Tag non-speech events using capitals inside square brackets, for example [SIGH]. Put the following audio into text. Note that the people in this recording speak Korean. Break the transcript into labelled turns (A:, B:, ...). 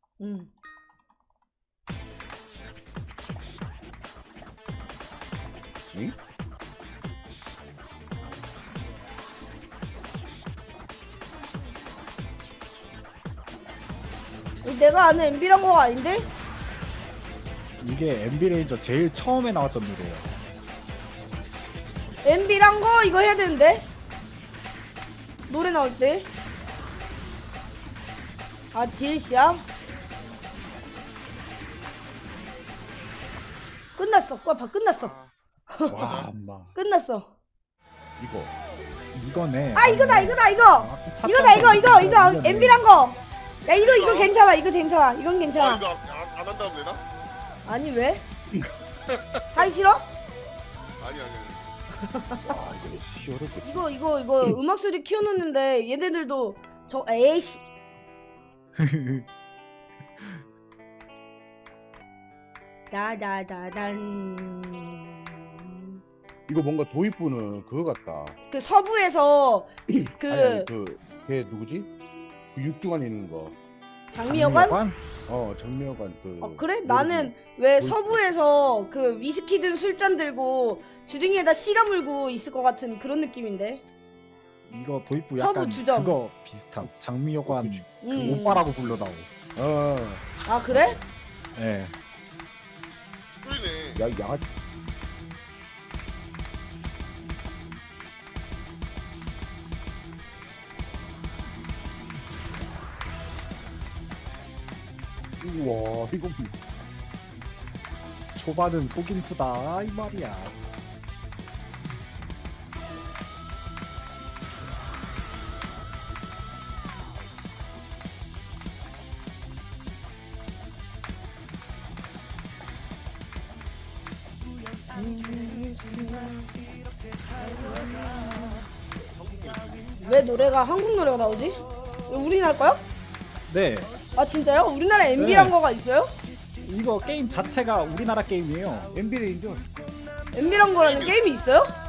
A: 응.
B: 응?
A: 이거 내가 아는 엠비란 거가 아닌데?
C: 이게 MB 레이저 제일 처음에 나왔던 노래예요.
A: 엠비란 거 이거 해야 되는데 노래 나올 때. 아 GLC야? 끝났어. 꽈파 끝났어.
D: 아, [LAUGHS]
C: 와 엄마
A: 끝났어.
B: 이거
C: 이거네.
A: 아 이거다 이거다 이거.
C: 아, 차
A: 이거다 이거 이거 이거. 엠비란 거. 야 이거 이거 괜찮아 이거 괜찮아 이건
D: 아
A: 괜찮아.
D: 이거 안, 안 한다면 되나?
A: 아니 왜? [LAUGHS] 하기 싫어?
D: 아니 아니. 아니.
B: 와 이거 시원하게.
A: 이거 이거 이거 음악 소리 키워놓는데 얘네들도 저 에이씨 [LAUGHS] 다다다단
B: 이거 뭔가 도입부는 그거 같다.
A: 그 서부에서 [CLEARS THROAT] 그
B: 아니, 아니 그걔 누구지? 그 육중한 있는 거.
A: 장미여관?
C: 장미여관?
B: 어 정미여관 그.
A: 어 그래?
B: 모르겠네.
A: 나는 왜
B: 뭐-
A: 서부에서 그 위스키 든 술잔 들고 주둥이에다 씨가 물고 있을 것 같은 그런 느낌인데
C: 이거 도입부
A: 서부
C: 약간
A: 주점.
C: 그거 비슷함. 장미여관
B: 그치.
C: 그
A: 음.
C: 오빠라고 불러다오.
B: 어.
A: 아 그래?
C: 예.
B: 야 양아 우와 이거 뭐-
C: 초반은 속임수다 이 말이야.
A: 왜 노래가 한국 노래가 나오지? 이거 우리나라 거야?
C: 네.
A: 아 진짜요? 우리나라 MB란
C: 네.
A: 거가 있어요?
C: 이거 게임 자체가 우리나라 게임이에요.
B: MB 레인저.
A: MB란 거라는 게임이 있어요?